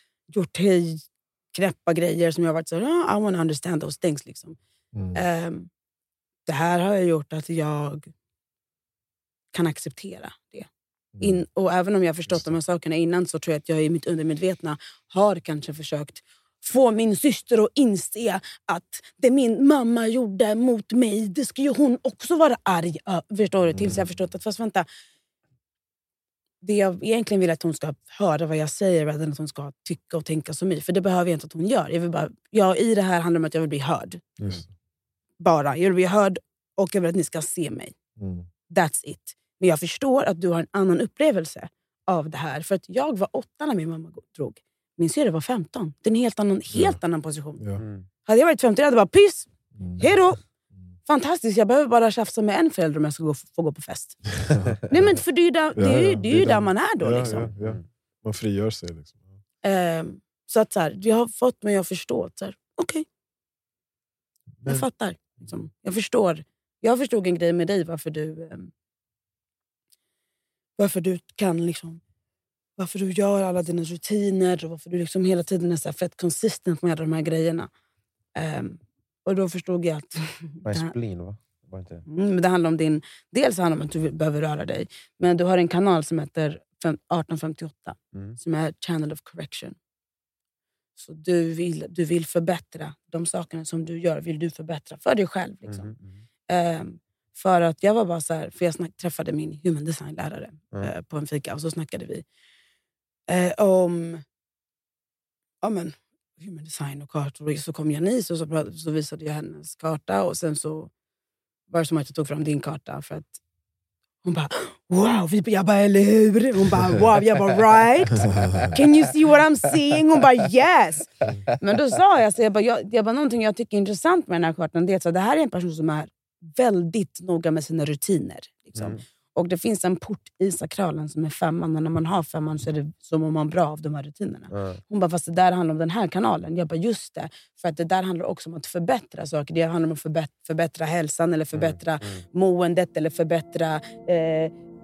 gjort hej, knäppa grejer som jag har varit så här, "Ah, I want to understand those things. Liksom. Mm. Ehm, det här har jag gjort att jag kan acceptera det. In, och även om jag har förstått Mm. Just det. de här sakerna innan så tror jag att jag i mitt undermedvetna har kanske försökt få min syster att inse att det min mamma gjorde mot mig, det ska ju hon också vara arg ö- Förstår du? Tills Mm. jag förstått att, fast vänta. Det jag egentligen vill är att hon ska höra vad jag säger rather än att hon ska tycka och tänka som mig. För det behöver jag inte att hon gör. Jag vill bara, jag, I det här handlar det om att jag vill bli hörd Just det. bara. Jag vill bli hörd och jag vill att ni ska se mig. Mm. That's it. Men jag förstår att du har en annan upplevelse av det här. För att jag var åtta när min mamma drog. Min syrra var 15. Det är en helt annan, helt annan position. Ja. Mm. Hade jag varit 15 hade jag bara piss, Mm. hej då! Mm. Fantastiskt, jag behöver bara tjafsa med en förälder om jag ska gå, få gå på fest. Nej, men för det är ju där, det är Ja, ju, ja, det är ju där man är då. Ja, liksom. ja, ja. Man frigör sig. Liksom. Ehm, så att så här, jag har fått mig att förstå att så här, okej, Jag fattar. Liksom. Jag förstår. Jag förstod en grej med dig varför du... ehm, varför du kan liksom... Varför du gör alla dina rutiner och varför du liksom hela tiden är så här fett consistent med alla de här grejerna. Ehm, och då förstod jag att... My det här- spleen, va? Var inte det? Mm, men det handlar om din, dels handlar det om att du behöver röra dig, men du har en kanal som heter fem- 1858 Mm. som är Channel of Correction. Så du vill, du vill förbättra de sakerna som du gör, vill du förbättra för dig själv. Liksom. Mhm, mhm. Ehm, för att jag var bara så här, för jag snack, träffade min human design-lärare Mm. eh, på en fika och så snackade vi eh, om ja, men, human design och kartor. Och Så kom Janice och så, prat- så visade jag hennes karta och sen så var det som att jag tog fram din karta för att hon bara wow, vi, jag bara eller hur? Hon bara wow, jag bara right. Can you see what I'm seeing? Hon Mm. bara yes! Men då sa jag, så jag, bara, jag, jag bara, någonting jag tycker är intressant med den här kartan det är att så det här är en person som är väldigt noga med sina rutiner. Liksom. Mm. Och det finns en port i sakralen som är femman och när man har femman så är det som om man bra av de här rutinerna. Ja. Hon bara, fast det där handlar om den här kanalen. Jag bara, just det. För att det där handlar också om att förbättra saker. Det handlar om att förbättra, förbättra hälsan eller förbättra Mm. måendet eller förbättra... Eh,